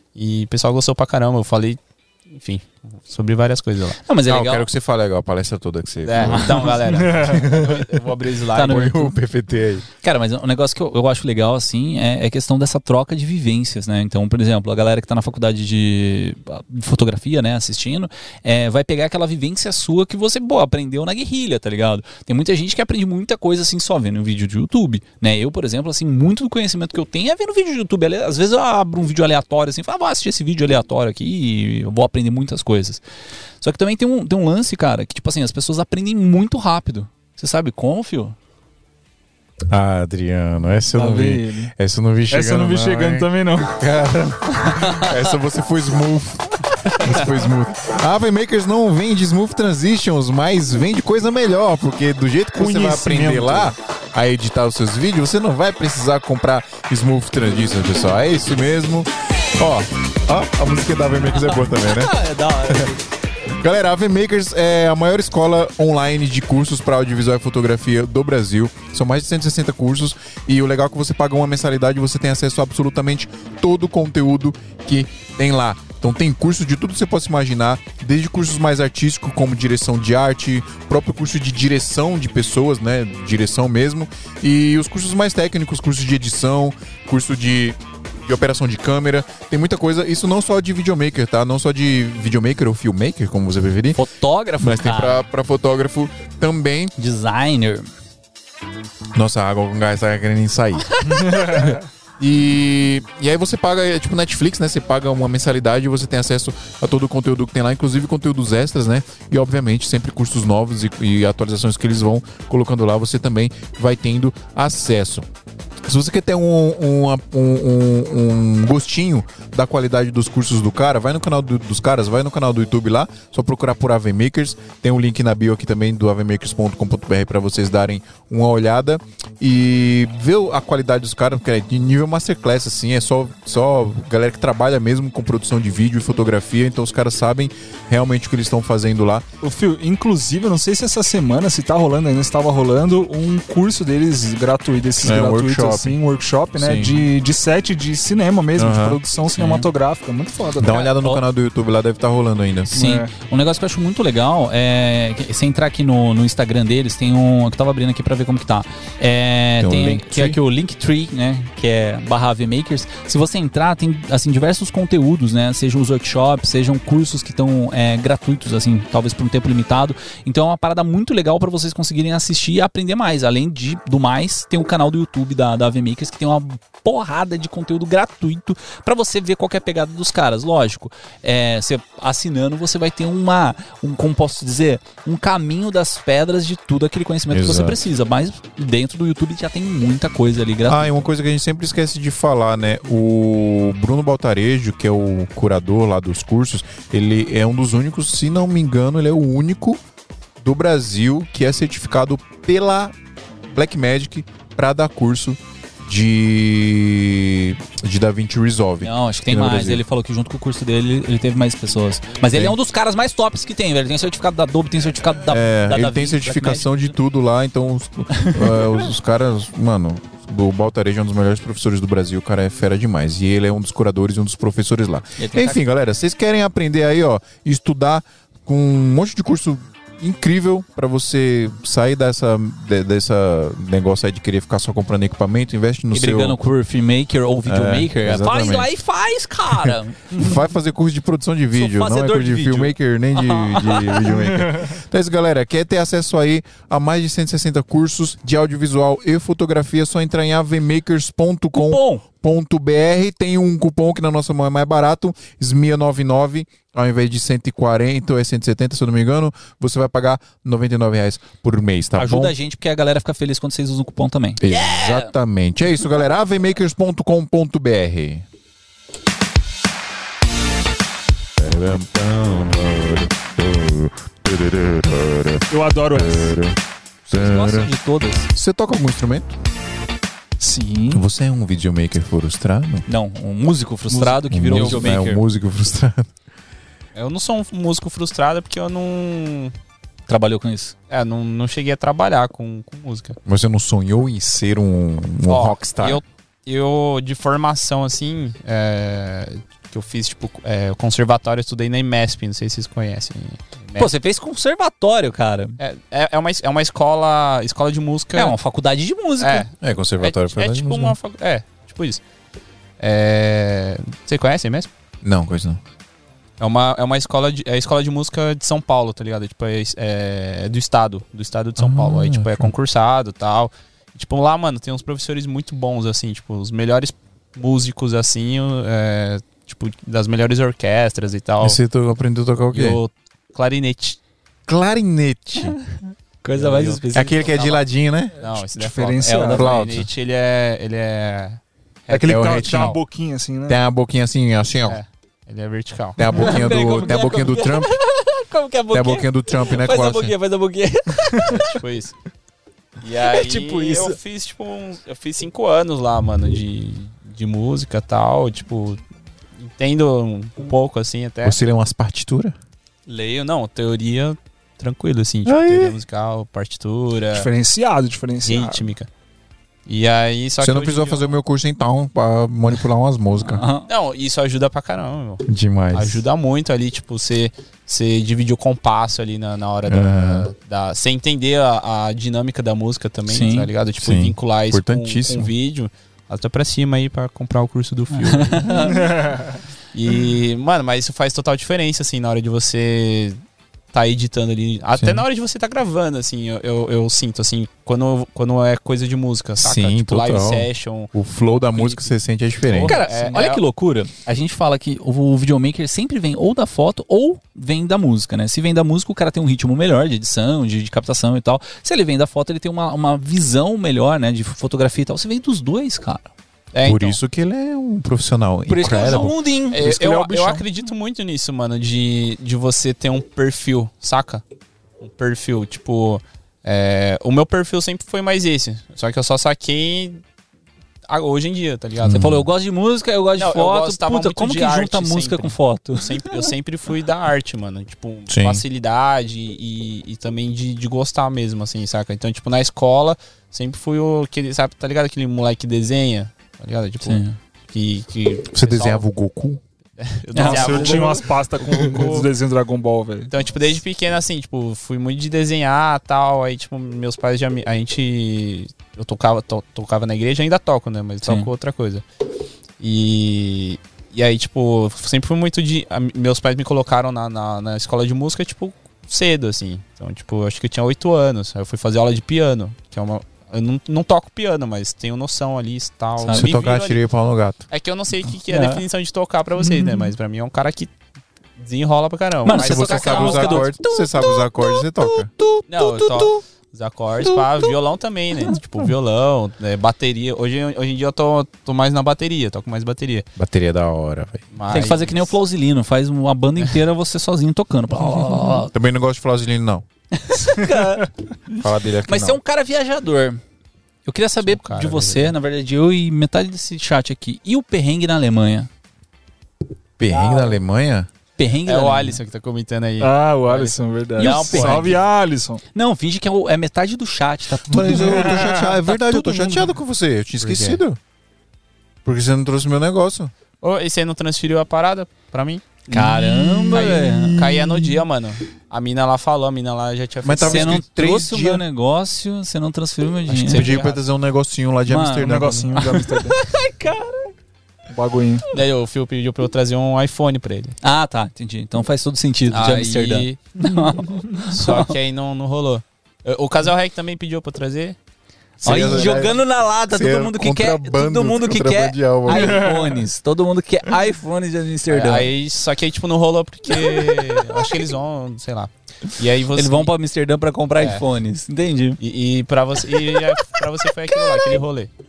E o pessoal gostou pra caramba. Eu falei, enfim, sobre várias coisas lá. Não, mas é Não, eu legal. quero que você fale legal a palestra toda que você. É, então, galera, eu vou abrir o slide. Tá no Põe o PPT aí. Cara, mas um negócio que eu, eu acho legal, assim, é, é a questão dessa troca de vivências, né? Então, por exemplo, a galera que tá na faculdade de ah, de fotografia, né, assistindo, é, vai pegar aquela vivência sua que você, pô, aprendeu na guerrilha, tá ligado? Tem muita gente que aprende muita coisa, assim, só vendo um vídeo de YouTube, né? Eu, por exemplo, assim, muito do conhecimento que eu tenho é vendo vídeo de YouTube. Ale- Às vezes eu abro um vídeo aleatório, assim, e falo, ah, vou assistir esse vídeo aleatório aqui e eu vou aprender muitas coisas. Só que também tem um, tem um lance, cara, que, tipo assim, as pessoas aprendem muito rápido. Você sabe como, fio? Ah, Adriano, essa eu Lá não vem vi. ele. Essa eu não vi chegando. Tá Essa eu não vi chegando hein? também, não. Cara, essa você foi smooth. Essa foi smooth. A Ave Makers não vende smooth transitions, mas vende coisa melhor, porque do jeito que você vai aprender Conhecimento. lá a editar os seus vídeos, você não vai precisar comprar smooth transitions, pessoal. É isso mesmo. Ó, ó, a música da Ave Makers é boa também, né? É da hora. Galera, a VMakers é a maior escola online de cursos para audiovisual e fotografia do Brasil. São mais de 160 cursos e o legal é que você paga uma mensalidade e você tem acesso a absolutamente todo o conteúdo que tem lá. Então tem curso de tudo que você possa imaginar, desde cursos mais artísticos como direção de arte, próprio curso de direção de pessoas, né, direção mesmo, e os cursos mais técnicos, curso de edição, curso de de operação de câmera, tem muita coisa. Isso não só de videomaker, tá? Não só de videomaker ou filmmaker, como você preferir. Fotógrafo, Mas tem cara. pra, pra fotógrafo também. Designer. Nossa, a água com gás tá querendo sair. e, e aí você paga, é tipo Netflix, né? Você paga uma mensalidade e você tem acesso a todo o conteúdo que tem lá, inclusive conteúdos extras, né? E obviamente sempre cursos novos e, e atualizações que eles vão colocando lá, você também vai tendo acesso. Se você quer ter um, um- um- um- um gostinho da qualidade dos cursos do cara, vai no canal do- dos caras, vai no canal do YouTube lá, só procurar por AV Makers. Tem um link na bio aqui também do avmakers.com.br para vocês darem uma olhada e ver a qualidade dos caras, porque é de nível masterclass, assim, é só, só galera que trabalha mesmo com produção de vídeo e fotografia, então os caras sabem realmente o que eles estão fazendo lá. Ô, Fio, inclusive, eu não sei se essa semana, se tá rolando ainda, se tava rolando, um curso deles gratuito, desses É, um gratuitos, workshop. assim, um workshop, né? Sim. De, de set de cinema mesmo, de Aham. produção cinematográfica. Muito foda. Dá né? cara. uma olhada no ó. canal do YouTube lá, deve estar rolando ainda. Sim. É. Um negócio que eu acho muito legal é. que- Se entrar aqui no, no Instagram deles, tem um. Que eu tava abrindo aqui pra ver como que tá. É, Tem um tem Linktree. que é aqui o Linktree, né? Que é barra AV Makers. Se você entrar, tem assim, diversos conteúdos, né? Sejam os workshops, sejam cursos que estão é, gratuitos, assim, talvez por um tempo limitado. Então é uma parada muito legal pra vocês conseguirem assistir e aprender mais. Além de, do mais, tem o canal do YouTube da, da AV Makers que tem uma porrada de conteúdo gratuito pra você ver qual que é a pegada dos caras. Lógico, é, você assinando, você vai ter uma, um, como posso dizer, um caminho das pedras de tudo aquele conhecimento que você Exato. precisa. Mas dentro do YouTube já tem muita coisa ali gratuita. Ah, e uma coisa que a gente sempre esquece de falar, né? O Bruno Baltarejo, que é o curador lá dos cursos, ele é um dos únicos, se não me engano, ele é o único do Brasil que é certificado pela Blackmagic para dar curso de de DaVinci Resolve. Não, acho que tem Aqui Ah, no mais. Brasil. Ele falou que junto com o curso dele, ele teve mais pessoas. Mas ele Tem. é um dos caras mais tops que tem, velho. Ele tem certificado da Adobe, tem certificado da. É, da ele Davi, tem certificação de tudo lá, então os, eh, os- os caras, mano, o Baltarejo é um dos melhores professores do Brasil, o cara é fera demais. E ele é um dos curadores e um dos professores lá. Ele tem Enfim, galera, vocês querem aprender aí, ó, e estudar com um monte de curso incrível pra você sair dessa de- dessa negócio aí de querer ficar só comprando equipamento, investe no E seu É, brigando com o filmmaker ou videomaker. faz exatamente. lá e faz, cara. Vai fazer curso de produção de vídeo, não é fazedor curso de, de vídeo. filmmaker nem de, de videomaker. Então é isso, galera. Quer ter acesso aí a mais de 160 cursos de audiovisual e fotografia, é só entrar em avmakers.com.br. Bom, Tem um cupom que na nossa mão é mais barato, SMIA99, ao invés de 140 ou é 170, se eu não me engano, você vai pagar R$ 99 reais por mês, tá ajuda bom? a gente, porque a galera fica feliz quando vocês usam o cupom também. Exatamente. É isso, galera. avmakers.com.br Eu adoro essa. Vocês gostam de todas? Você toca algum instrumento? Sim. Você é um videomaker frustrado? Não, um músico frustrado que Um virou músico- videomaker. É um músico frustrado. Eu não sou um músico frustrado porque eu não. Trabalhou com isso. É, não, não cheguei a trabalhar com, com música. Você não sonhou em ser um, um Ó, rockstar? Eu, eu, de formação, assim, é, Que eu fiz, tipo, é, o conservatório, eu estudei na IMESP, não sei se vocês conhecem. É. Pô, você fez conservatório, cara. É, é, é uma, es- é uma escola, escola de música. É uma faculdade de música. É, É, conservatório é, é Fernandes, tipo mas uma facu- É, tipo isso. É, você conhece a IMESP? Não, Não, coisa não. É uma, é uma escola de, é a escola de música de São Paulo, tá ligado? Tipo, é, é do estado, do estado de São Ah, Paulo. Aí, tipo, é show. concursado e tal. E, tipo, lá, mano, tem uns professores muito bons, assim, tipo, os melhores músicos, assim, o- é, tipo, das melhores orquestras e tal. E você to- aprendeu a tocar é o E quê? o clarinete. Clarinete. Coisa mais específica. É aquele que é de ladinho, né? Não, esse daí é Diferenciado. flauta. É, o da Flauta. clarinete, ele é... Ele é, É aquele é que o tá- tem retinal. uma boquinha assim, né? Tem a boquinha assim, assim, ó. É. ele é vertical. Tem a boquinha Peraí, como do, tem a que é? boquinha do Como que Trump. Como que é a Tem a boquinha? boquinha do Trump, né? Faz Qual a assim? boquinha, faz a boquinha. tipo isso. E aí Tipo isso. eu fiz, tipo, uns, eu fiz cinco anos lá, mano, de, de música e tal, tipo, entendo um pouco, assim, até. Você lê umas partituras? Leio, não, teoria tranquilo, assim, tipo, Aí. teoria musical, partitura, Diferenciado, diferenciado. rítmica. E aí, Tá só que Você não hoje precisou em fazer o meu curso então pra manipular umas músicas. Ah. dia- Não, isso ajuda pra caramba, meu. Demais. Ajuda muito ali, tipo, você, você dividir o compasso ali na, na É. hora Aham. da, da. Você entender a, a dinâmica da música também, Sim, tá ligado? Tipo, sim. vincular isso com, Importantíssimo. com vídeo. Até pra cima aí pra comprar o curso do filme. e, mano, mas isso faz total diferença, assim, na hora de você tá editando ali. Até Sim. na hora de você tá gravando, assim, eu, eu, eu sinto, assim, quando, quando é coisa de música, saca? Sim, tipo, live total. session. O flow da música que você sente é diferente. Cara, É, olha é- que loucura. A gente fala que o- o videomaker sempre vem ou da foto ou vem da música, né? Se vem da música, o cara tem um ritmo melhor de edição, de, de captação e tal. Se ele vem da foto, ele tem uma, uma visão melhor, né? De fotografia e tal. Você vem dos dois, cara. É, Por então. isso que ele é um profissional Por isso que eu sou incredible. um mundinho. É, isso que eu, ele é o eu bichão. acredito muito nisso, mano, de, de você ter um perfil, saca? Um perfil, tipo. é, o meu perfil sempre foi mais esse. Só que eu só saquei a- hoje em dia, tá ligado? Hum. Você falou, eu gosto de música, eu gosto Não, eu de foto. gostava Puta, muito como de que junta arte música sempre. com foto? Eu sempre, eu sempre fui da arte, mano. Tipo, Sim. facilidade e, e também de, de gostar mesmo, assim, saca? Então, tipo, na escola, sempre fui o. Aquele, sabe, tá ligado? Aquele moleque que desenha. Tá ligado? Tipo, que, que. Você pessoal- desenhava o Goku? Eu Nossa, desenhava eu o- tinha umas pastas com, com os desenhos do Dragon Ball, velho. Então, tipo, desde pequeno, assim, tipo, fui muito de desenhar tal. Aí, tipo, meus pais já me. A gente. Eu tocava, to- tocava na igreja, ainda toco, né? Mas Sim. toco outra coisa. E. E aí, tipo, sempre fui muito de. a- meus pais me colocaram na, na, na escola de música, tipo, cedo, assim. Então, tipo, eu acho que eu tinha oito anos. Aí eu fui fazer aula de piano, que é uma. Eu não, não toco piano, mas tenho noção ali e tal. Sabe. Me Você viro tocava ali. tirei o pau no gato. É que eu não sei o que, que é a É. definição de tocar pra vocês, né? Mas pra mim é um cara que desenrola pra caramba. Mano, mas Se Você você toca aquela sabe os Tá, música do- acordes, você sabe os acordes, você toca. Não, eu to- os acordes pra violão também, né? Tipo, violão, né? bateria. Hoje, hoje em dia eu tô, tô mais na bateria, toco mais bateria. Bateria da hora, velho. Mas... Tem que fazer que nem o Flauzilino, faz uma banda inteira você sozinho tocando. Blá, blá, blá, blá. Também não gosto de Flausilino, não. Fala dele aqui, Mas não. você é um cara viajador. Eu queria saber Sou um cara de você, na verdade, eu e metade desse chat aqui. E o perrengue na Alemanha? perrengue da Alemanha? Perrengue É na o Alemanha. Alisson que tá comentando aí. Ah, o Alisson, verdade. Não, pô. Salve, Alisson. Não, finge que é, o- é metade do chat, tá tudo. Tá Mas eu tô chateado. É verdade, eu tô todo mundo. chateado com você. Eu tinha esquecido. Porque você não trouxe meu negócio. Ô, esse aí não transferiu a parada pra mim? Caramba, velho. Caía no dia, mano. A mina lá falou, a mina lá já tinha Mas tava feito. Você não escrito três trouxe o dias. meu negócio, você não transferiu meu dinheiro. Sempre Pedi pra errado. trazer um negocinho lá de Mano, Um Amsterdã. negocinho de Amsterdã. Um bagulhinho. Daí o Phil pediu pra eu trazer um iPhone pra ele. Ah, tá, entendi. Então faz todo sentido de Amsterdã. Aí- Só que aí não, não rolou. O Casal Rec também pediu pra eu trazer. Olha, Você- é jogando na lata, você todo mundo que quer, É contrabando, todo mundo que quer contrabando de álbum. iPhones, todo mundo que quer iPhones de É, Amsterdã. Aí, só que aí, tipo, não rolou porque. acho que eles vão, sei lá. E aí você. Eles vão pra Amsterdã pra comprar É. iPhones, entendi. E, e pra você. E é- pra você foi aquilo lá, aquele rolê.